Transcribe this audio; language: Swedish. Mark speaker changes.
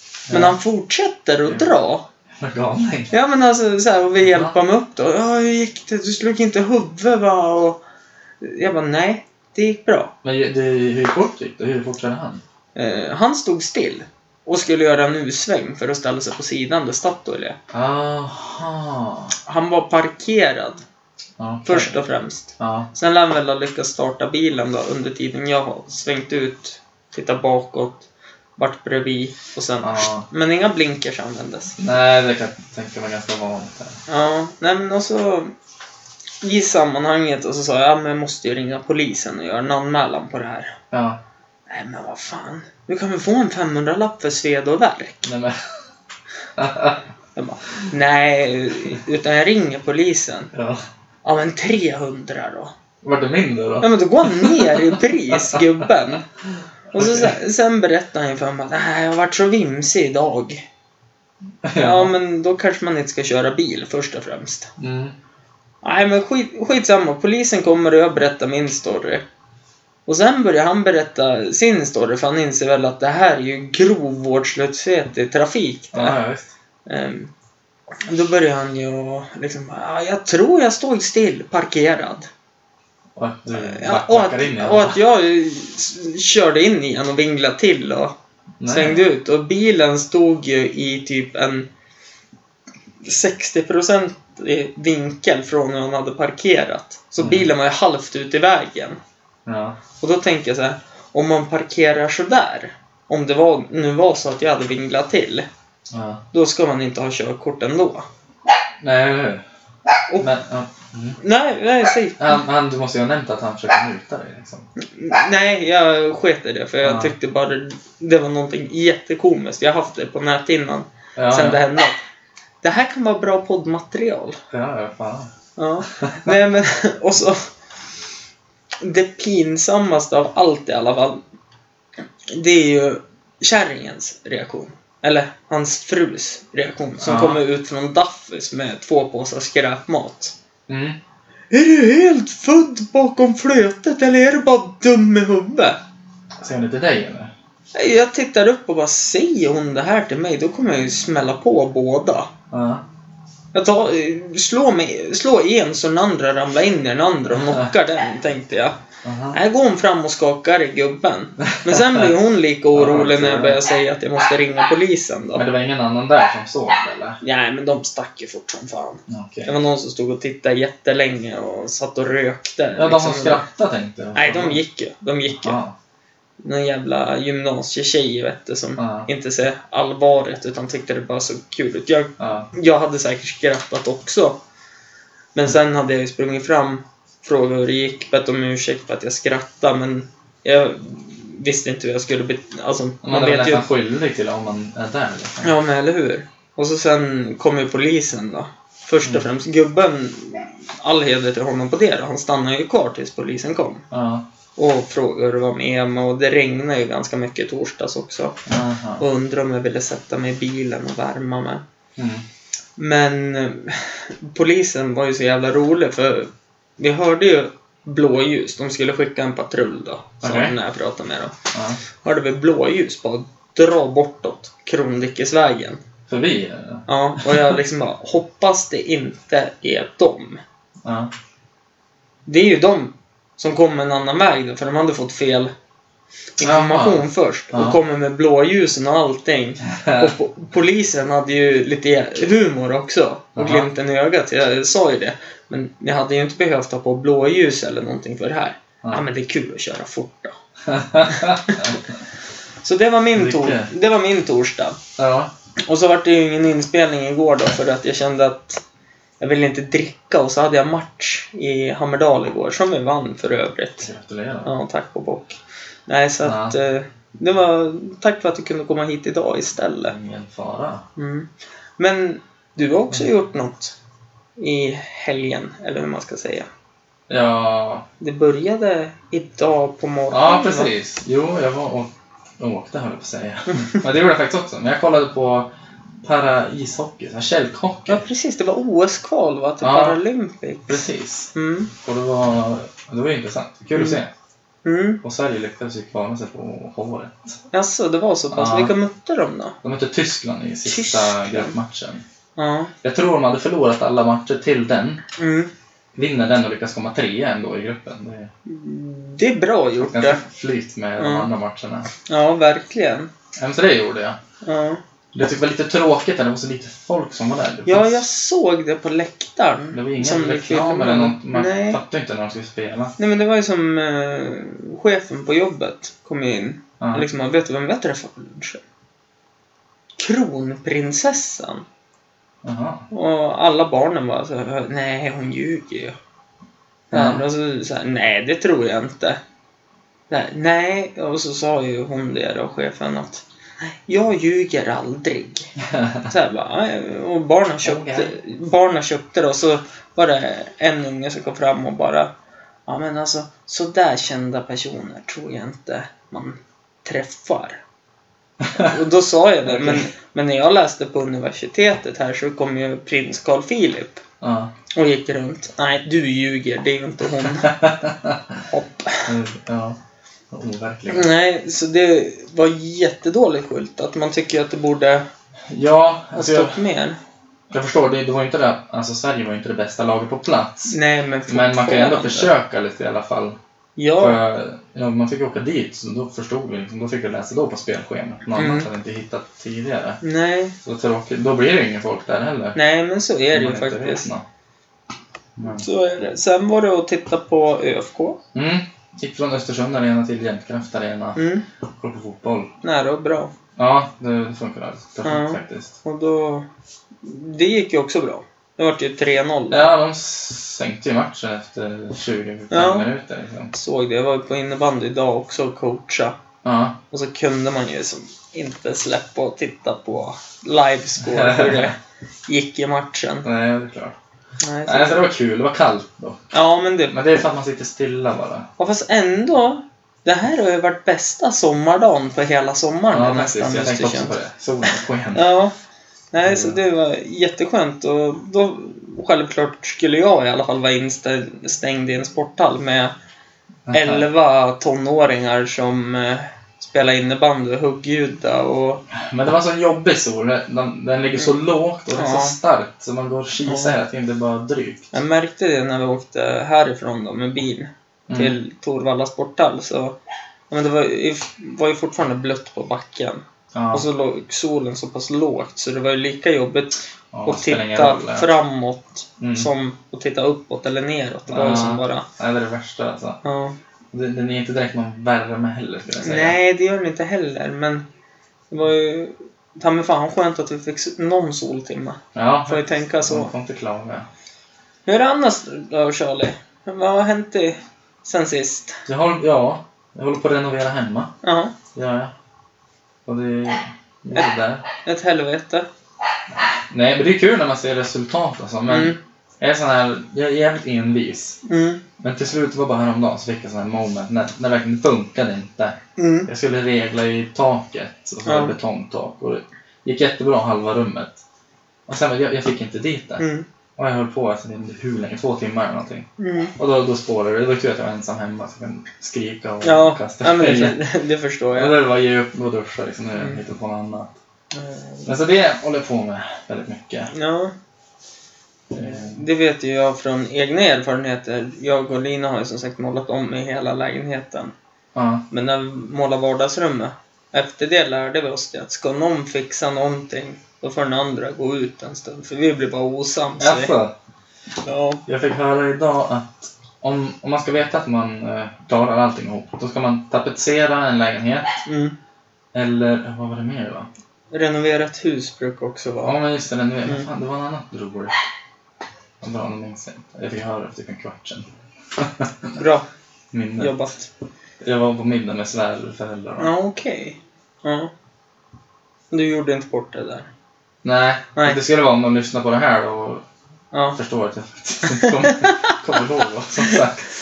Speaker 1: Men
Speaker 2: Ja.
Speaker 1: han fortsätter att dra.
Speaker 2: Vad galning.
Speaker 1: Ja men alltså så här, och vi hjälper honom upp då. Ja, hur gick det? Du slog inte huvudet va? Och jag bara, nej, det gick bra.
Speaker 2: Men det, hur fort gick det? Hur fort körde han?
Speaker 1: Eh, han stod still och skulle göra en U-sväng för att ställa sig på sidan där Statoil är.
Speaker 2: Aha.
Speaker 1: Han var parkerad,
Speaker 2: Okay.
Speaker 1: först och främst.
Speaker 2: Ja.
Speaker 1: Sen lär han väl ha lyckats starta bilen då under tiden jag har svängt ut, tittat bakåt, varit bredvid och sen...
Speaker 2: ja.
Speaker 1: Men inga blinkers användes.
Speaker 2: Nej, det kan jag tänka mig ganska vanligt. Här.
Speaker 1: Ja, nej men och så... I sammanhanget och så sa jag, ja men jag måste ju ringa polisen och göra en anmälan på det här.
Speaker 2: Ja.
Speaker 1: Nej men vad fan, du kan väl få en 500-lapp för sved och värk?
Speaker 2: Nej, men...
Speaker 1: Jag bara, nej, utan jag ringer polisen.
Speaker 2: ja.
Speaker 1: Ja men 300 då.
Speaker 2: Vart det mindre då?
Speaker 1: Ja men då går han ner i pris, gubben. Och så, sen, sen berättar han ju för mig att "Nej, jag har varit så vimsig idag. Ja men då kanske man inte ska köra bil först och främst.
Speaker 2: Mm.
Speaker 1: Nej men skit, skitsamma, polisen kommer och jag berättar min story. Och sen börjar han berätta sin story för han inser väl att det här är ju grov vårdslöshet i trafik. det.
Speaker 2: Ja, ja, visst.
Speaker 1: Ehm, då börjar han ju liksom, "Ja, jag tror jag stod still, parkerad.
Speaker 2: Och att du
Speaker 1: Ja, och, att,
Speaker 2: Eh, backar in i
Speaker 1: och att jag eh, s- körde in i den och vinglade till och
Speaker 2: Nej.
Speaker 1: svängde ut. Och bilen stod ju i typ en 60% i vinkel från hur han hade parkerat. Så
Speaker 2: Mm.
Speaker 1: bilen var ju halvt ut i vägen.
Speaker 2: Ja.
Speaker 1: Och då tänkte jag så här, om man parkerar sådär, om det var, nu var så att jag hade vinglat till,
Speaker 2: ja.
Speaker 1: då ska man inte ha körkort ändå.
Speaker 2: Nej, eller hur?
Speaker 1: Och-
Speaker 2: Men, ja. mm.
Speaker 1: Nej, nej, säg.
Speaker 2: han, han, du måste ju ha nämnt att han försöker muta dig liksom.
Speaker 1: Nej, jag sket i det för jag
Speaker 2: Ja.
Speaker 1: tyckte bara det var någonting jättekomiskt. Jag har haft det på nät innan.
Speaker 2: Ja,
Speaker 1: sen
Speaker 2: ja.
Speaker 1: det hände. Det här kan vara bra poddmaterial.
Speaker 2: Ja, ja, fan.
Speaker 1: Ja. Nej men, och så... Det pinsammaste av allt i alla fall. Det är ju kärringens reaktion. Eller hans frus reaktion. Som
Speaker 2: Ja.
Speaker 1: kommer ut från Daffys med två påsar skräpmat.
Speaker 2: Mm.
Speaker 1: Är du helt född bakom flötet eller är du bara dum i huvudet?
Speaker 2: Säger hon inte dig eller?
Speaker 1: Jag tittar upp och bara, säger hon det här till mig då kommer jag ju smälla på båda.
Speaker 2: Ja.
Speaker 1: Jag tar, eh, slå, mig, slå en så den andra ramlar in i den andra och knockar den, tänkte jag.
Speaker 2: Aha.
Speaker 1: Här går hon fram och skakar i gubben. Men sen blir hon lika orolig när jag börjar säga att jag måste ringa polisen då.
Speaker 2: Men det var ingen annan där som såg det eller?
Speaker 1: Nej, men de stack ju fort som fan.
Speaker 2: Ja, Okej.
Speaker 1: Det var någon som stod och tittade jättelänge och satt och rökte.
Speaker 2: Ja, de som
Speaker 1: liksom.
Speaker 2: skrattade tänkte jag.
Speaker 1: Nej, de gick ju. De gick ju.
Speaker 2: Ja.
Speaker 1: Någon jävla gymnasietjej vet du, som
Speaker 2: Ja.
Speaker 1: inte ser allvaret utan tyckte det bara såg kul ut. Jag
Speaker 2: Ja.
Speaker 1: jag hade säkert skrattat också.
Speaker 2: Mm.
Speaker 1: Men sen hade jag ju sprungit fram, frågat hur det gick, bett om ursäkt för att jag skrattade, men jag visste inte hur jag skulle bete Alltså,
Speaker 2: Man,
Speaker 1: man
Speaker 2: är väl
Speaker 1: vet ju.
Speaker 2: nästan skyldig till om man är där liksom.
Speaker 1: Ja, men eller hur? Och så sen kom ju polisen då. Först och
Speaker 2: Mm.
Speaker 1: främst, gubben, all heder till honom på det då. Han stannade ju kvar tills polisen kom.
Speaker 2: Ja.
Speaker 1: Och frågade hur det var med Emma och det regnade ju ganska mycket i torsdags också.
Speaker 2: Aha.
Speaker 1: Och undrade om jag ville sätta mig i bilen och värma mig.
Speaker 2: Mm.
Speaker 1: Men eh, polisen var ju så jävla rolig för vi hörde ju blåljus. De skulle skicka en patrull då, sa
Speaker 2: Okej.
Speaker 1: de när jag pratade med dem.
Speaker 2: Ja.
Speaker 1: Hörde vi blåljus bara dra bortåt Krondikesvägen.
Speaker 2: Förbi eller?
Speaker 1: Ja, och jag liksom bara hoppas det inte är dem.
Speaker 2: Ja.
Speaker 1: Det är ju dem som kom en annan väg då, för de hade fått fel information
Speaker 2: Jaha.
Speaker 1: först och
Speaker 2: Ja.
Speaker 1: kommer med blåljusen och allting. Och po- polisen hade ju lite humor också och
Speaker 2: Aha.
Speaker 1: glimten i ögat. Jag sa ju det. Men ni hade ju inte behövt ha på blåljus eller någonting för det här. Ja,
Speaker 2: Ja.
Speaker 1: men det är kul att köra fort då. Så det var min,
Speaker 2: Lycka.
Speaker 1: tor- det var min torsdag.
Speaker 2: ja.
Speaker 1: Och så var det ju ingen inspelning igår då för att jag kände att jag ville inte dricka och så hade jag match i Hammerdal igår som vi vann för övrigt.
Speaker 2: Gratulerar.
Speaker 1: Ja, tack och bock. Nej, så
Speaker 2: Ja.
Speaker 1: att eh, det var tack för att du kunde komma hit idag istället.
Speaker 2: Ingen fara.
Speaker 1: Mm. Men du har också gjort något i helgen, eller hur man ska säga.
Speaker 2: Ja,
Speaker 1: Det började idag på morgonen.
Speaker 2: ja
Speaker 1: va?
Speaker 2: precis. Jo, jag var och och åkte höll jag på att säga. Men det gjorde jag faktiskt också. Men jag kollade på para ishockey, så här kälkhockey.
Speaker 1: Ja, precis. Det var OS-kval, va? Till
Speaker 2: Ja.
Speaker 1: Paralympics.
Speaker 2: Precis.
Speaker 1: Mm.
Speaker 2: Och det var, det var intressant. Kul att se.
Speaker 1: Mm.
Speaker 2: Och Sverige lyckades ju kvala sig på håret.
Speaker 1: Alltså, det var så pass.
Speaker 2: Ja.
Speaker 1: Vilka mötte de då?
Speaker 2: De mötte Tyskland i sista
Speaker 1: Tyskland.
Speaker 2: gruppmatchen.
Speaker 1: Ja.
Speaker 2: Jag tror de hade förlorat alla matcher till den.
Speaker 1: Mm.
Speaker 2: Vinner den och lyckas komma trea ändå i gruppen. Det är
Speaker 1: Det är bra gjort
Speaker 2: ganska
Speaker 1: det.
Speaker 2: flyt med de
Speaker 1: Mm.
Speaker 2: andra matcherna.
Speaker 1: Ja, verkligen.
Speaker 2: Ja, Men så det gjorde jag.
Speaker 1: Ja.
Speaker 2: Det tyckte jag var lite tråkigt att det var så lite folk som var där. Det
Speaker 1: ja,
Speaker 2: fanns-
Speaker 1: jag såg det på läktaren.
Speaker 2: Det var ingen
Speaker 1: som det
Speaker 2: reklam eller
Speaker 1: filmade.
Speaker 2: något. Man
Speaker 1: Nej.
Speaker 2: fattade inte när de skulle spela.
Speaker 1: Nej, men det var ju som eh, chefen på jobbet kom in
Speaker 2: Ja.
Speaker 1: Och liksom, bara, vet du vem jag träffade på lunchen? Kronprinsessan.
Speaker 2: Jaha.
Speaker 1: Och alla barnen var så här, nej hon ljuger ju.
Speaker 2: Ja.
Speaker 1: Mm. Och så, så här, nej det tror jag inte. Nej, nej, och så sa ju hon det då, chefen, att jag ljuger aldrig. Så här bara, "Nej." och barnen köpte, barnen köpte det och så var det en unge som kom fram och bara Ja men alltså, så där kända personer tror jag inte man träffar. Och då sa jag det, men, men när jag läste på universitetet här så kom ju prins Carl Philip
Speaker 2: Ja.
Speaker 1: och gick runt. Nej, du ljuger, det är ju inte hon. Hopp.
Speaker 2: Mm, ja. Overkligt.
Speaker 1: Nej, så det var jättedåligt skyltat. Man tycker ju att det borde
Speaker 2: Ja,
Speaker 1: ha
Speaker 2: alltså jag,
Speaker 1: stått mer.
Speaker 2: jag förstår. Det, det var ju inte det. Alltså Sverige var ju inte det bästa laget på plats.
Speaker 1: Nej, men
Speaker 2: Men man kan ju ändå
Speaker 1: fortfarande.
Speaker 2: försöka lite i alla fall.
Speaker 1: Ja,
Speaker 2: För, ja, man fick åka dit, så då förstod vi. Liksom, då fick vi läsa då på spelschemat. Något
Speaker 1: Mm.
Speaker 2: annat hade inte hittat tidigare.
Speaker 1: nej.
Speaker 2: Så tråkigt. Då blir det ju ingen folk där heller.
Speaker 1: Nej, men så är det
Speaker 2: Om
Speaker 1: ju
Speaker 2: man inte vet
Speaker 1: faktiskt.
Speaker 2: något. Men-
Speaker 1: Så är det. Sen var det att titta på ÖFK.
Speaker 2: Mm. Gick från Östersund Arena till Jämtkraft Arena.
Speaker 1: Mm.
Speaker 2: Kollade på fotboll.
Speaker 1: Nära och bra.
Speaker 2: Ja, det funkar alldeles perfekt
Speaker 1: Ja.
Speaker 2: faktiskt.
Speaker 1: Och då... Det gick ju också bra. Det vart ju 3-0.
Speaker 2: Ja, de sänkte ju matchen efter 20
Speaker 1: Ja.
Speaker 2: minuter. Liksom.
Speaker 1: Såg det. Jag var ju på innebandy idag också och coacha.
Speaker 2: Ja.
Speaker 1: Och så kunde man ju som inte släppa och titta på livescore hur det gick i matchen.
Speaker 2: Nej, det är klart.
Speaker 1: Nej,
Speaker 2: Nej,
Speaker 1: så...
Speaker 2: så det var kul. Det var kallt då.
Speaker 1: Ja, men det...
Speaker 2: Men det är för att man sitter stilla bara.
Speaker 1: Ja, fast ändå. Det här har ju varit bästa sommardagen för hela sommaren
Speaker 2: Ja,
Speaker 1: nästan.
Speaker 2: precis. Jag tänkte också
Speaker 1: känns.
Speaker 2: på det. Mm. Solen sken.
Speaker 1: Ja. Nej, så det var jätteskönt och då självklart skulle jag i alla fall vara instängd i en sporthall med elva tonåringar som eh, spelar innebandy och huggjuda och...
Speaker 2: Men det var en sån jobbig sol. Den, den ligger så lågt och det är
Speaker 1: Mm. Ja.
Speaker 2: så starkt så man går och kisar
Speaker 1: Ja.
Speaker 2: hela tiden. Det är bara drygt.
Speaker 1: Jag märkte det när vi åkte härifrån då med bil
Speaker 2: Mm.
Speaker 1: till Torvalla sporthall så... ja, Men det var, ju- var ju fortfarande blött på backen.
Speaker 2: Ja.
Speaker 1: Och så låg solen så pass lågt så det var ju lika jobbigt
Speaker 2: Ja, det
Speaker 1: att
Speaker 2: spelar ingen
Speaker 1: titta
Speaker 2: roll.
Speaker 1: framåt
Speaker 2: Mm.
Speaker 1: som att titta uppåt eller neråt. Det var
Speaker 2: Ja.
Speaker 1: ju som bara...
Speaker 2: Nej, det är det värsta alltså.
Speaker 1: Ja.
Speaker 2: Det- Den är inte direkt någon värme heller skulle jag säga.
Speaker 1: Nej, det gör den inte heller, men det var ju... Ta mig fan skönt att vi fick s- någon soltimme.
Speaker 2: Ja,
Speaker 1: Får jag tänka så.
Speaker 2: Man får inte klaga.
Speaker 1: Hur är det annars då, Charlie? Vad har hänt i, sen sist?
Speaker 2: Jag håller, ja, jag håller på att renovera hemma.
Speaker 1: Ja,
Speaker 2: Det gör jag. Och det, det är det där.
Speaker 1: ett helvete.
Speaker 2: Nej, men det är kul när man ser resultat alltså. Men
Speaker 1: Mm.
Speaker 2: jag är sån här, jag är jävligt envis.
Speaker 1: Mm.
Speaker 2: Men till slut, det var bara häromdagen, så fick jag sån här moment när, när det verkligen funkade inte.
Speaker 1: Mm.
Speaker 2: Jag skulle regla i taket, och så
Speaker 1: Ja.
Speaker 2: var det betongtak. Och det gick jättebra halva rummet. Och sen, men jag, jag fick inte dit det.
Speaker 1: Mm.
Speaker 2: Och jag höll på alltså, jag vet inte hur länge, två timmar eller någonting.
Speaker 1: Mm.
Speaker 2: Och då, då spårade det. Det var tur att jag var ensam hemma så jag kunde skrika och
Speaker 1: Ja,
Speaker 2: kasta
Speaker 1: ja men
Speaker 2: grejer.
Speaker 1: det, det förstår
Speaker 2: Men
Speaker 1: jag.
Speaker 2: det var ge upp, gå och duscha liksom. Nu
Speaker 1: Mm.
Speaker 2: hittar på något annat.
Speaker 1: Eh,
Speaker 2: Men så det håller jag på med väldigt mycket.
Speaker 1: Ja,
Speaker 2: Eh,
Speaker 1: det vet ju jag från egna erfarenheter. Jag och Lina har ju som sagt målat om i hela lägenheten.
Speaker 2: Ja,
Speaker 1: Men när vi målade vardagsrummet, efter det lärde vi oss det att ska någon fixa någonting, då får den andra gå ut en stund. För vi blir bara osams. vi-
Speaker 2: alltså.
Speaker 1: Ja.
Speaker 2: Jag fick höra idag att om, om man ska veta att man eh, klarar allting ihop, då ska man tapetsera en lägenhet.
Speaker 1: Mm.
Speaker 2: Eller vad var det mer då?
Speaker 1: Renoverat hus brukar också vara.
Speaker 2: Ja, men just det. Den,
Speaker 1: Mm.
Speaker 2: fan, det var något annat roligt. Vad bra, nu minns jag inte. Jag fick höra det typ en kvart sedan.
Speaker 1: Bra
Speaker 2: Minnet.
Speaker 1: jobbat.
Speaker 2: Jag var på middag med svärföräldrar. va?
Speaker 1: Mm. Ja, okej. Ja. Du gjorde inte bort det där.
Speaker 2: Nej,
Speaker 1: Nej.
Speaker 2: det skulle vara om de lyssnar på det här och
Speaker 1: Ja.
Speaker 2: förstår att jag faktiskt inte kommer, kommer ihåg vad som sagt.